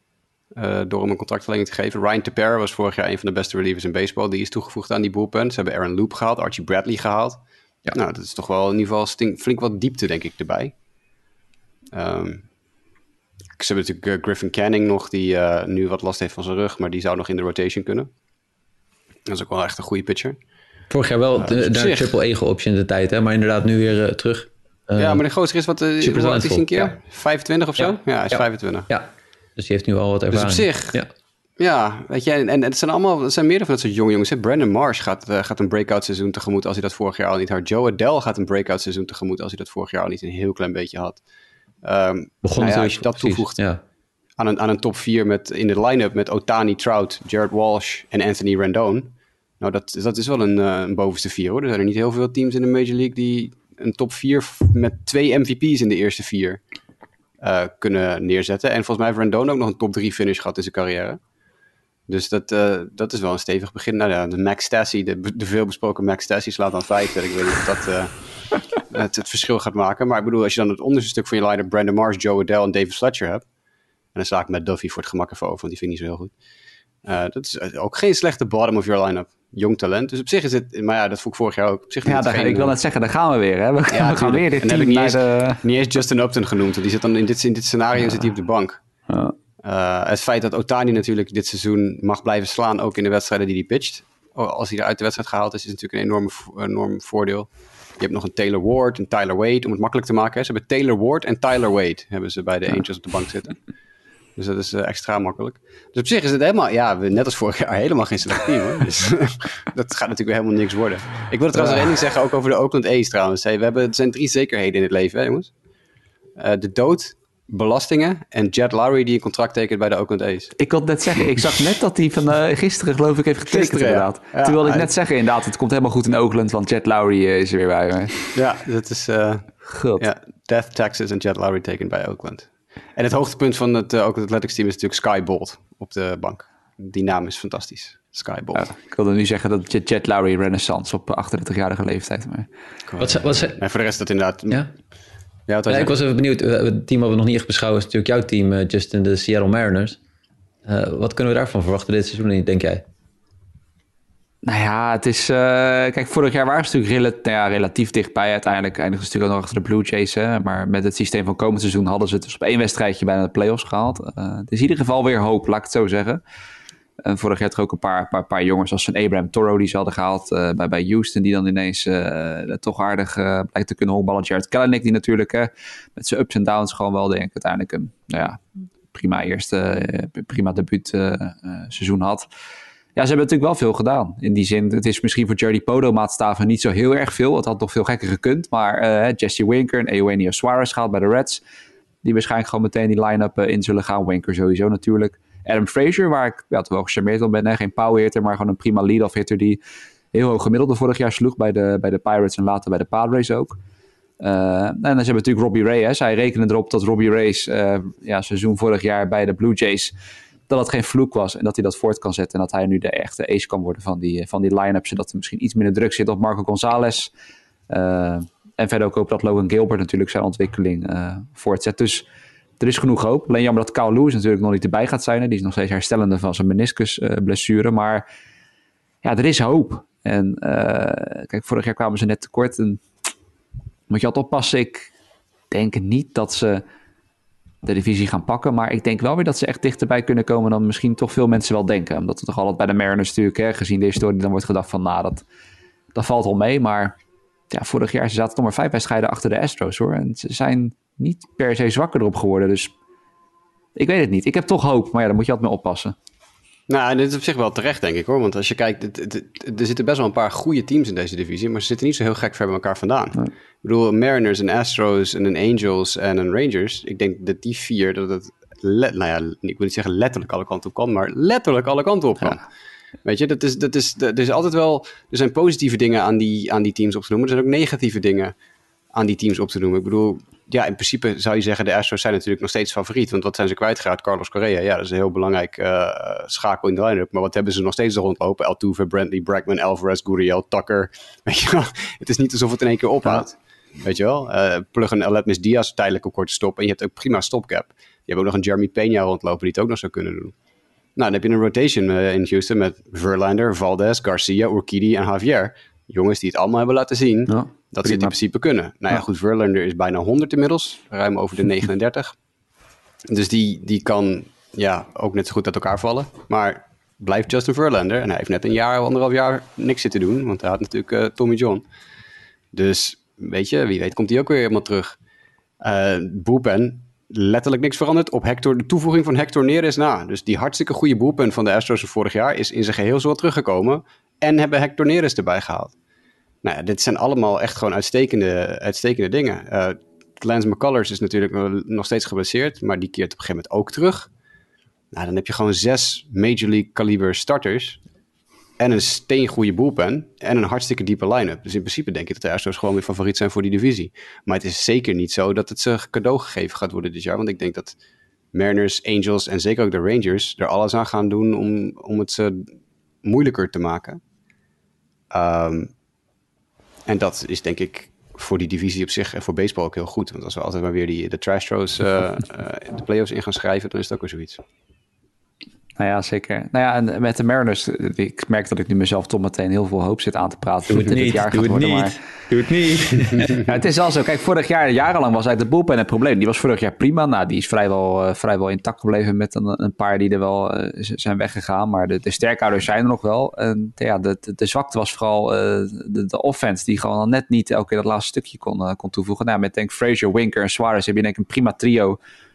eh, door hem een contractverlenging te geven. Ryan Tepera was vorig jaar een van de beste relievers in baseball. Die is toegevoegd aan die bullpen. Ze hebben Aaron Loop gehaald, Archie Bradley gehaald. Ja. Nou, dat is toch wel in ieder geval stink- flink wat diepte, denk ik, erbij. Ehm, ze hebben natuurlijk Griffin Canning nog, die nu wat last heeft van zijn rug, maar die zou nog in de rotation kunnen. Dat is ook wel echt een goede pitcher. vorig jaar wel de, daar triple E geoption de tijd, hè? maar inderdaad nu weer eh, terug. Ja, maar de gozer is wat, uh, hoe is hij een keer? talentvol, 25 of zo? Ja. Hij is Ja. 25. ja, dus die heeft nu al wat Dus op ervaring. zich, Ja. ja, weet je, en, en het zijn allemaal, het zijn meerdere van dat soort jonge jongens. hè. Brandon Marsh gaat, eh, gaat een breakout seizoen tegemoet als hij dat vorig jaar al niet had. Joe Adele gaat een breakout seizoen tegemoet als hij dat vorig jaar al niet een heel klein beetje had. Ehm, Begon nou ja, als je dat precies, toevoegt Ja. Aan een, aan een top 4 met, in de line-up met Otani, Trout, Jared Walsh en Anthony Rendon. Nou, dat, dat is wel een, eh, een bovenste vier hoor. Er zijn er niet heel veel teams in de Major League die een top 4 met twee MVP's in de eerste vier eh, kunnen neerzetten. En volgens mij heeft Rendon ook nog een top 3 finish gehad in zijn carrière. Dus dat, eh, dat is wel een stevig begin. Nou ja, de Max Stassi, de, de veelbesproken Max Stassi slaat dan feiten. Ik weet niet of dat het, het, verschil gaat maken. Maar ik bedoel, als je dan het onderste stuk van je line Brandon Mars, Joe Adele en David Fletcher hebt. En dan sla ik met Duffy voor het gemak even over, want die vind ik niet zo heel goed. Uh, dat is ook geen slechte bottom of your line-up. Jong talent. Dus op zich is het, maar ja, dat vond ik vorig jaar ook. Op zich ja, daar, geen, ik wil net zeggen, daar gaan we weer. Hè? We, ja, we gaan weer dit team heb ik niet eens, de... niet eens Justin Upton genoemd. Want die zit dan in dit, in dit scenario Ja. zit hij op de bank. Ja. Uh, het feit dat Otani natuurlijk dit seizoen mag blijven slaan, ook in de wedstrijden die hij pitcht. Als hij er uit de wedstrijd gehaald is, is natuurlijk een enorme, vo- enorm voordeel. Je hebt nog een Taylor Ward, een Tyler Wade, om het makkelijk te maken. hè. Ze hebben Taylor Ward en Tyler Wade hebben ze bij de Angels op de bank zitten. Dus dat is eh, extra makkelijk. Dus op zich is het helemaal, ja, net als vorig jaar, helemaal geen slecht team hoor. Dus dat gaat natuurlijk weer helemaal niks worden. Ik wil trouwens nog één ding zeggen, ook over de Oakland A's trouwens. Hey, we hebben, er zijn drie zekerheden in het leven, hè, jongens. Eh, de dood, belastingen en Jet Lowry die een contract tekent bij de Oakland A's. Ik wilde net zeggen, ik zag net dat hij van eh, gisteren geloof ik heeft getekend Gisteren, inderdaad. Ja, Toen wilde ik net zeggen inderdaad, het komt helemaal goed in Oakland, want Jet Lowry is er weer bij. me. Ja, dat is God. ja, Death, Texas en Jet Lowry tekent bij Oakland. En het hoogtepunt van het uh, Oakland Athletics team is natuurlijk Sky Bolt op de bank. Die naam is fantastisch. Sky Bolt. Ja, ik wilde nu zeggen dat Jet, Jet Lowry renaissance op 38-jarige leeftijd. Maar... Wat, voor de rest dat inderdaad... ja? Ja, hij ik was even benieuwd. Eh, Het team wat we nog niet echt beschouwen is natuurlijk jouw team, eh, Justin, de Seattle Mariners. Eh, wat kunnen we daarvan verwachten dit seizoen, denk jij? Nou ja, het is... eh, kijk, vorig jaar waren ze natuurlijk nou ja, relatief dichtbij. Uiteindelijk eindigen ze natuurlijk nog achter de Blue Jays. Hè? Maar met het systeem van komend seizoen hadden ze het dus op één wedstrijdje bijna de playoffs gehaald. Eh, het is in ieder geval weer hoop, laat ik het zo zeggen. En vorig jaar had er ook een paar, paar, paar jongens als een Abraham Toro die ze hadden gehaald eh, bij, bij Houston. Die dan ineens toch aardig blijkt te kunnen honkballen. Jared Kelenic die natuurlijk hè, met zijn ups en downs gewoon wel denk ik uiteindelijk een nou ja, prima eerste, prima debuut seizoen had. Ja, ze hebben natuurlijk wel veel gedaan. In die zin, het is misschien voor Jerry Podo maatstaven niet zo heel erg veel. Het had nog veel gekker gekund. Maar eh, Jesse Winker en Eugenio Suarez gehaald bij de Reds. Die waarschijnlijk gewoon meteen die line-up eh, in zullen gaan. Winker sowieso natuurlijk. Adam Frazier, waar ik wel gecharmeerd op ben. Hè? Geen power hitter, maar gewoon een prima lead-off hitter die heel hoog gemiddelde vorig jaar sloeg bij de, bij de Pirates en later bij de Padres ook. Uh, en dan hebben we natuurlijk Robbie Reyes. Hij rekende erop dat Robbie uh, ja, seizoen vorig jaar bij de Blue Jays dat het geen vloek was en dat hij dat voort kan zetten. En dat hij nu de echte ace kan worden van die, van die line-up. Zodat er misschien iets minder druk zit op Marco Gonzalez. Uh, en verder ook hoop dat Logan Gilbert natuurlijk zijn ontwikkeling uh, voortzet. Dus er is genoeg hoop. Alleen jammer dat Kyle Lewis natuurlijk nog niet erbij gaat zijn. Hè. Die is nog steeds herstellende van zijn meniscusblessure. maar ja, er is hoop. En uh, kijk, vorig jaar kwamen ze net tekort. En moet je altijd oppassen. Ik denk niet dat ze de divisie gaan pakken. Maar ik denk wel weer dat ze echt dichterbij kunnen komen dan misschien toch veel mensen wel denken. Omdat het toch altijd bij de Mariners natuurlijk, hè, gezien de historie, dan wordt gedacht van, nou, dat, dat valt wel mee. Maar ja, vorig jaar ze zaten nog maar vijf wedstrijden achter de Astros, hoor. En ze zijn niet per se zwakker erop geworden. Dus ik weet het niet. Ik heb toch hoop, maar ja, daar moet je altijd mee oppassen. Nou, dit is op zich wel terecht, denk ik hoor. Want als je kijkt, het, het, het, er zitten best wel een paar goede teams in deze divisie, maar ze zitten niet zo heel gek ver bij elkaar vandaan. Nee. Ik bedoel, Mariners en Astros en een Angels en een Rangers. Ik denk dat die vier, dat het, nou ja, ik wil niet zeggen letterlijk alle kanten op kan, maar letterlijk alle kanten op kan. Ja. Weet je, dat is, dat is, er is altijd wel, er zijn positieve dingen aan die, aan die teams op te noemen. Er zijn ook negatieve dingen aan die teams op te noemen. Ik bedoel, ja, in principe zou je zeggen, de Astros zijn natuurlijk nog steeds favoriet. Want wat zijn ze kwijtgeraakt? Carlos Correa, ja, dat is een heel belangrijk uh, schakel in de line-up. Maar wat hebben ze nog steeds er rondlopen? Altuve, Brantley, Bregman, Alvarez, Gurriel, Tucker. Weet je wel? Het is niet alsof het in één keer ophoudt. Ja. Weet je wel? Uh, plug een Aletmis Diaz tijdelijk op korte stop. En je hebt ook prima stopcap. Je hebt ook nog een Jeremy Pena rondlopen die het ook nog zou kunnen doen. Nou, dan heb je een rotation uh, in Houston met Verlander, Valdez, Garcia, Urquidy en Javier. Jongens die het allemaal hebben laten zien. Ja. Dat ze het in principe kunnen. Nou ja, ja, goed, Verlander is bijna 100 inmiddels. Ruim over de 39. dus die, die kan ja, ook net zo goed uit elkaar vallen. Maar blijft Justin Verlander. En hij heeft net een jaar, anderhalf jaar niks zitten doen. Want hij had natuurlijk uh, Tommy John. Dus weet je, wie weet komt hij ook weer helemaal terug. Uh, bullpen, letterlijk niks veranderd. Op Hector, de toevoeging van Hector Neres na. Dus die hartstikke goede bullpen van de Astros van vorig jaar... is in zijn geheel zo teruggekomen. En hebben Hector Neres erbij gehaald. Nou ja, dit zijn allemaal echt gewoon uitstekende, uitstekende dingen. Uh, Lance McCullers is natuurlijk nog steeds geblesseerd, maar die keert op een gegeven moment ook terug. Nou, dan heb je gewoon zes Major League caliber starters en een steengoede bullpen en een hartstikke diepe line-up. Dus in principe denk ik dat de Astros gewoon weer favoriet zijn voor die divisie. Maar het is zeker niet zo dat het ze cadeau gegeven gaat worden dit jaar, want ik denk dat Mariners, Angels en zeker ook de Rangers er alles aan gaan doen om, om het ze moeilijker te maken. Ehm, en dat is denk ik voor die divisie op zich en voor baseball ook heel goed. Want als we altijd maar weer die, de trash throws uh, de playoffs in gaan schrijven, dan is het ook weer zoiets. Nou ja, zeker. Nou ja, en met de Mariners, ik merk dat ik nu mezelf toch meteen heel veel hoop zit aan te praten. Doe het niet, dit jaar doe het worden, niet. Maar... Doe het niet. ja, het is al zo. Kijk, vorig jaar, jarenlang was eigenlijk de boelpen het probleem. Die was vorig jaar prima. Nou, die is vrijwel, uh, vrijwel intact gebleven met een, een paar die er wel uh, zijn weggegaan. Maar de, de sterkhouders zijn er nog wel. En ja, de, de, de zwakte was vooral uh, de, de offense, die gewoon net niet elke keer dat laatste stukje kon, kon toevoegen. Nou, met denk Frazier, Winker en Suarez heb je denk ik een prima trio